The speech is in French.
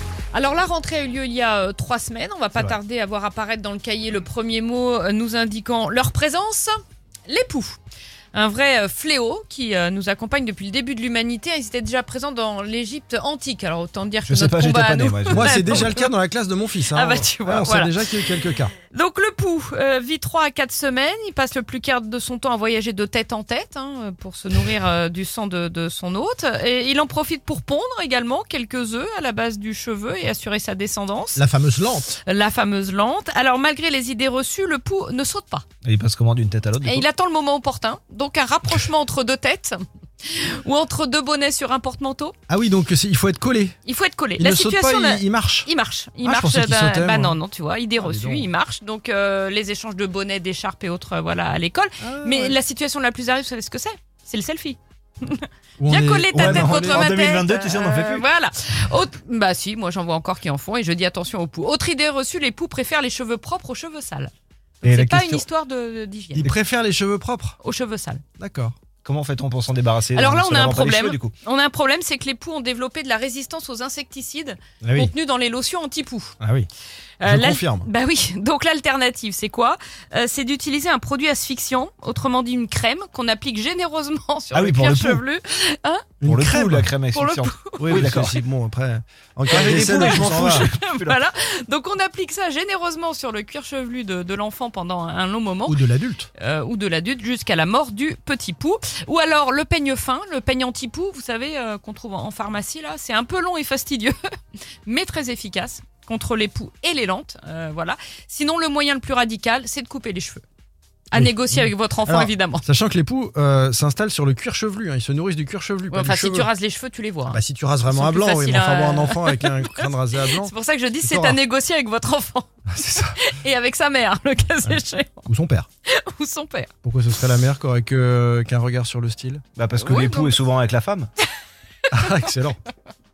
Alors la rentrée a eu lieu il y a euh, trois semaines. On va pas tarder à voir apparaître dans le cahier le premier mot euh, nous indiquant leur présence. L'époux. Un vrai euh, fléau qui euh, nous accompagne depuis le début de l'humanité. Ils étaient déjà présents dans l'Égypte antique. Alors autant dire que Je sais notre pas, j'étais combat à pas né. nous- Bah, Moi, j'ai- Moi, c'est déjà le cas dans la classe de mon fils. hein. Ah bah, tu vois, on voilà. sait déjà qu'il y a eu quelques cas. Donc le pou euh, vit 3 à 4 semaines, il passe le plus quart de son temps à voyager de tête en tête hein, pour se nourrir euh, du sang de, de son hôte. Et il en profite pour pondre également quelques œufs à la base du cheveu et assurer sa descendance, La fameuse lente. la, fameuse lente. Alors malgré les idées reçues, le pou ne saute pas. Et il passe comment d'une tête à l'autre du Et coup il attend le moment opportun, donc un rapprochement entre deux têtes ou entre deux bonnets sur un porte-manteau. Ah oui, donc c'est- il faut être collé. Il faut être collé. Il la ne saute situation pas, n'a- il, il marche. Il marche, il Ah, je marche. pensais qu'il d'un- sautait, bah moi. Ah, non, non, tu vois, il est reçu, dis donc. il marche. Donc euh, les échanges de bonnets, d'écharpes et autres, euh, voilà, à l'école. Ah, Mais la situation la plus arrive, vous savez ce que c'est C'est le selfie. Où on Viens est- coller ta tête Ouais, mais on contre est- ma en tête. 2022, tu sais, on en fait Euh, plus. Voilà. Autre- bah si, moi j'en vois encore qui en font et je dis attention aux poux. Autre idée reçue, les poux préfèrent les cheveux propres aux cheveux sales. Donc, Et la C'est pas question- une histoire de- de- d'hygiène. Il préfère les cheveux propres. Aux cheveux sales. D'accord. Comment fait-on pour s'en débarrasser Alors en là, se on a un lavant pas les problème. cheveux, du coup On a un problème, c'est que les poux ont développé de la résistance aux insecticides Ah oui. contenus dans les lotions anti-poux. Ah oui. Euh, Je l'al- confirme. Bah oui, donc l'alternative, c'est quoi Euh, C'est d'utiliser un produit asphyxiant, autrement dit une crème, qu'on applique généreusement sur Ah le oui, pour cuir le pou. chevelu. Pour Une le crème. coup, la crème Pour le exfoliante. Oui, Oui, d'accord. d'accord. Si, bon, après. En cas J'avais de des décès, boules, là, je m'en ça va. fous. voilà, donc on applique ça généreusement sur le cuir chevelu de, de l'enfant pendant un long moment, Ou de l'adulte. euh, ou de l'adulte, jusqu'à la mort du petit pou. Ou alors le peigne fin, le peigne anti-pou, vous savez, euh, qu'on trouve en, en pharmacie là, c'est un peu long et fastidieux, mais très efficace contre les poux et les lentes. euh, voilà. Sinon, le moyen le plus radical, c'est de couper les cheveux. À Oui. négocier avec votre enfant, Alors, évidemment. Sachant que les poux euh, s'installent sur le cuir chevelu. hein. Ils se nourrissent du cuir chevelu. Ouais, pas du enfin, si cheveu. tu rases les cheveux, tu les vois. hein. Bah, si tu rases vraiment Ils sont à plus blanc, oui, mais faciles enfin, à- bon, un enfant avec un crâne rasé à blanc. c'est pour ça que je dis c'est c'est rare. à négocier avec votre enfant C'est ça. Ah, et avec sa mère, le cas échéant, Ou son père. ou son père. Pourquoi ce serait la mère qui aurait que- qu'un regard sur le style Bah, parce que Oui, l'époux non. est souvent avec la femme. Ah, excellent.